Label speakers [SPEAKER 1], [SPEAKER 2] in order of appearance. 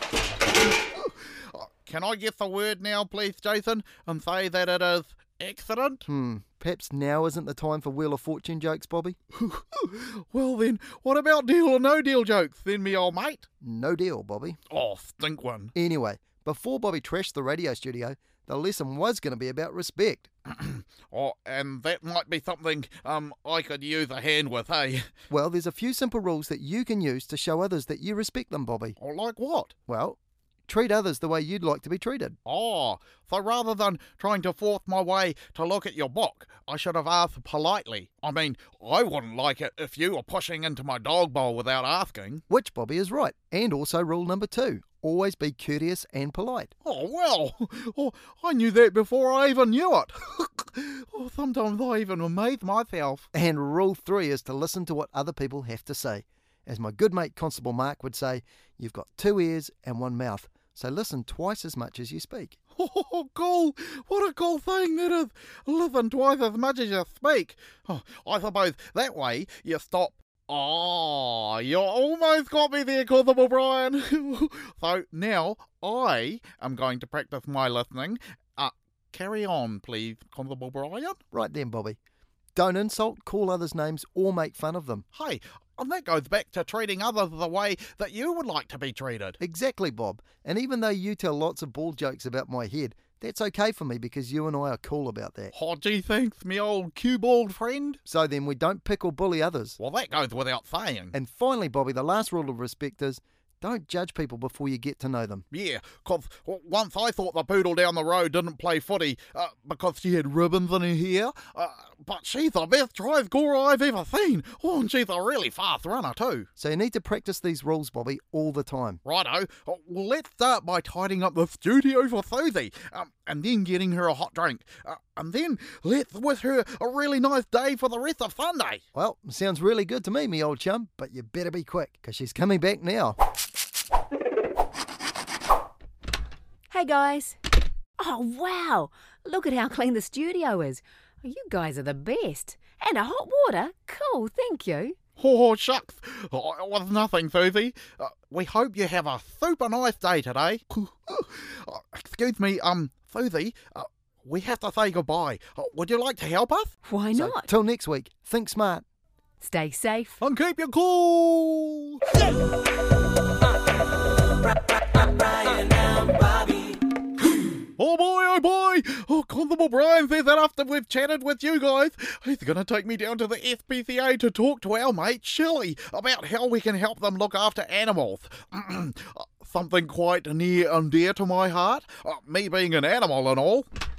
[SPEAKER 1] Oh, Can I get the word now, please, Jason, and say that it is accident?
[SPEAKER 2] Hmm. Perhaps now isn't the time for Wheel of Fortune jokes, Bobby.
[SPEAKER 1] Well then, what about deal or no deal jokes then, me old mate?
[SPEAKER 2] No deal, Bobby.
[SPEAKER 1] Oh, stink one.
[SPEAKER 2] Anyway, before Bobby trashed the radio studio, the lesson was going to be about respect.
[SPEAKER 1] Oh, and that might be something um I could use a hand with, hey?
[SPEAKER 2] Well, there's a few simple rules that you can use to show others that you respect them, Bobby.
[SPEAKER 1] Or Oh, like what?
[SPEAKER 2] Well, treat others the way you'd like to be treated.
[SPEAKER 1] Oh, so rather than trying to force my way to look at your book, I should have asked politely. I mean, I wouldn't like it if you were pushing into my dog bowl without asking.
[SPEAKER 2] Which Bobby is right. And also rule number two always be courteous and polite.
[SPEAKER 1] Oh, well, oh, I knew that before I even knew it. oh, sometimes I even amaze myself.
[SPEAKER 2] And rule three is to listen to what other people have to say. As my good mate Constable Mark would say, you've got two ears and one mouth, so listen twice as much as you speak.
[SPEAKER 1] Oh, cool. What a cool thing that is. Listen twice as much as you speak. Oh, I suppose that way you stop Oh, you almost got me there, Gotham O'Brien. so now I am going to practice my listening. Uh, carry on, please, Gotham O'Brien.
[SPEAKER 2] Right then, Bobby. Don't insult, call others names, or make fun of them.
[SPEAKER 1] Hey, and that goes back to treating others the way that you would like to be treated.
[SPEAKER 2] Exactly, Bob. And even though you tell lots of ball jokes about my head, that's okay for me because you and I are cool about that.
[SPEAKER 1] Hodgy thanks, me old cue-balled friend.
[SPEAKER 2] So then we don't pick or bully others.
[SPEAKER 1] Well, that goes without saying.
[SPEAKER 2] And finally, Bobby, the last rule of respect is don't judge people before you get to know them.
[SPEAKER 1] Yeah, 'cause w once I thought the poodle down the road didn't play footy uh, because she had ribbons in her hair, uh, but she's the best drive scorer I've ever seen. Oh, and she's a really fast runner too.
[SPEAKER 2] So you need to practice these rules, Bobby, all the time.
[SPEAKER 1] Righto, uh, well, let's start by tidying up the studio for Susie um, and then getting her a hot drink. Uh, and then let's wish her a really nice day for the rest of Sunday.
[SPEAKER 2] Well, sounds really good to me, me old chum, but you better be quick because she's coming back now.
[SPEAKER 3] Hey guys. Oh wow, look at how clean the studio is. You guys are the best. And a hot water? Cool, thank you.
[SPEAKER 1] Oh, shucks. Oh, it was nothing, Susie. Uh, we hope you have a super nice day today. Uh, Excuse me, um, Susie, uh, we have to say goodbye. Uh, would you like to help us?
[SPEAKER 3] Why
[SPEAKER 2] So
[SPEAKER 3] not?
[SPEAKER 2] till next week, think smart.
[SPEAKER 3] Stay safe.
[SPEAKER 1] And keep your cool.
[SPEAKER 4] Brian and Bobby.
[SPEAKER 1] Oh boy, oh boy! Oh, Constable Brian says that after we've chatted with you guys, he's going to take me down to the SPCA to talk to our mate Shirley about how we can help them look after animals. Uh, Something quite near and dear to my heart, uh, me being an animal and all.